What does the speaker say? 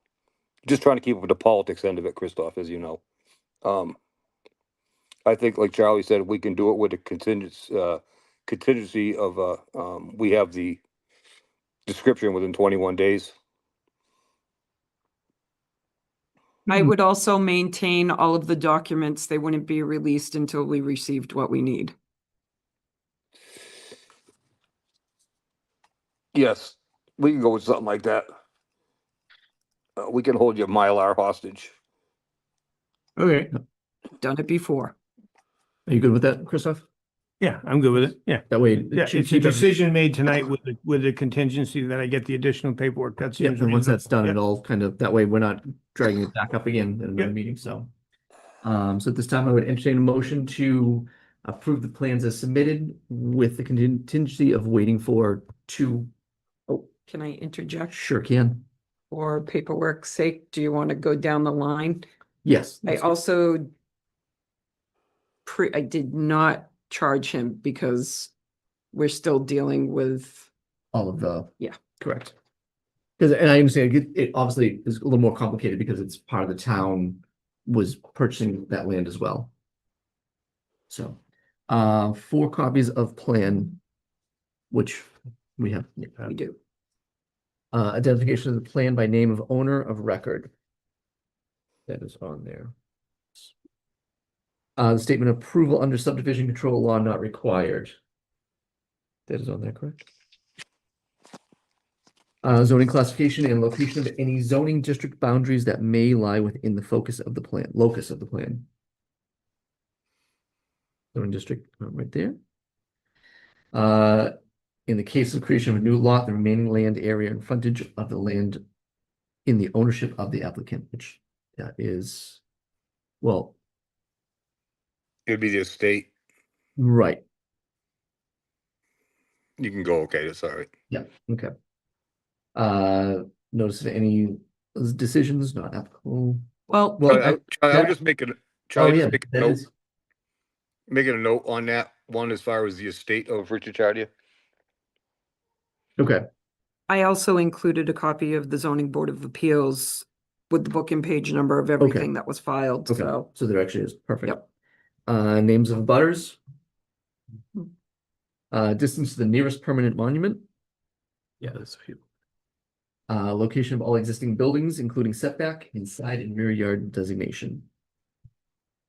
just trying to keep up with the politics end of it, Christoph, as you know. Um, I think, like Charlie said, we can do it with a contingency, uh, contingency of, uh, um, we have the description within twenty-one days. I Hmm. Hmm. would also maintain all of the documents. They wouldn't be released until we received what we need. Yes, we can go with something like that. Uh, we can hold your Mylar hostage. Okay, Done it before. are you good with that, Christoph? Yeah, I'm good with it. Yeah. That way. Yeah, she- it's she a doesn't- decision made tonight with, the- with the contingency that I get the additional paperwork. That Yeah, seems and once that's done, reasonable. it all kind of, that way we're not dragging it back up again in Yeah. another meeting, so. Um, so at this time, I would entertain a motion to approve the plans as submitted with the contingency of waiting for two, Can I interject? sure can, For paperwork's sake, do you want to go down the line? yes. I also pre, I did not charge him because we're still dealing with, All of the. Yeah. Correct. Because, and I understand, it it obviously is a little more complicated because it's part of the town was purchasing that land as well. So, uh, four copies of plan, which we have. we do. Uh, identification of the plan by name of owner of record. That is on there. Uh, the statement of approval under subdivision control law not required. That is on there, correct? Uh, zoning classification and location of any zoning district boundaries that may lie within the focus of the plan, locus of the plan. Zoning district, uh, right there. Uh, in the case of creation of a new lot, the remaining land area and frontage of the land in the ownership of the applicant, which that is, well, It'd be the estate. right, You can go, okay, that's all right. yeah, okay. Uh, notice that any decisions not applicable. Well, Well, Charlie, I I- would Charlie, I would that- just make it, oh Charlie, yeah, just make a that note, is, making a note on that one as far as the estate of Richard Chardia. okay, I also included a copy of the zoning board of appeals with the book and page number of everything that was filed, okay, so. so there actually is, perfect. Yep. Uh, names of butters. Uh, distance to the nearest permanent monument. Yeah, there's a few. Uh, location of all existing buildings, including setback, inside and rear yard designation.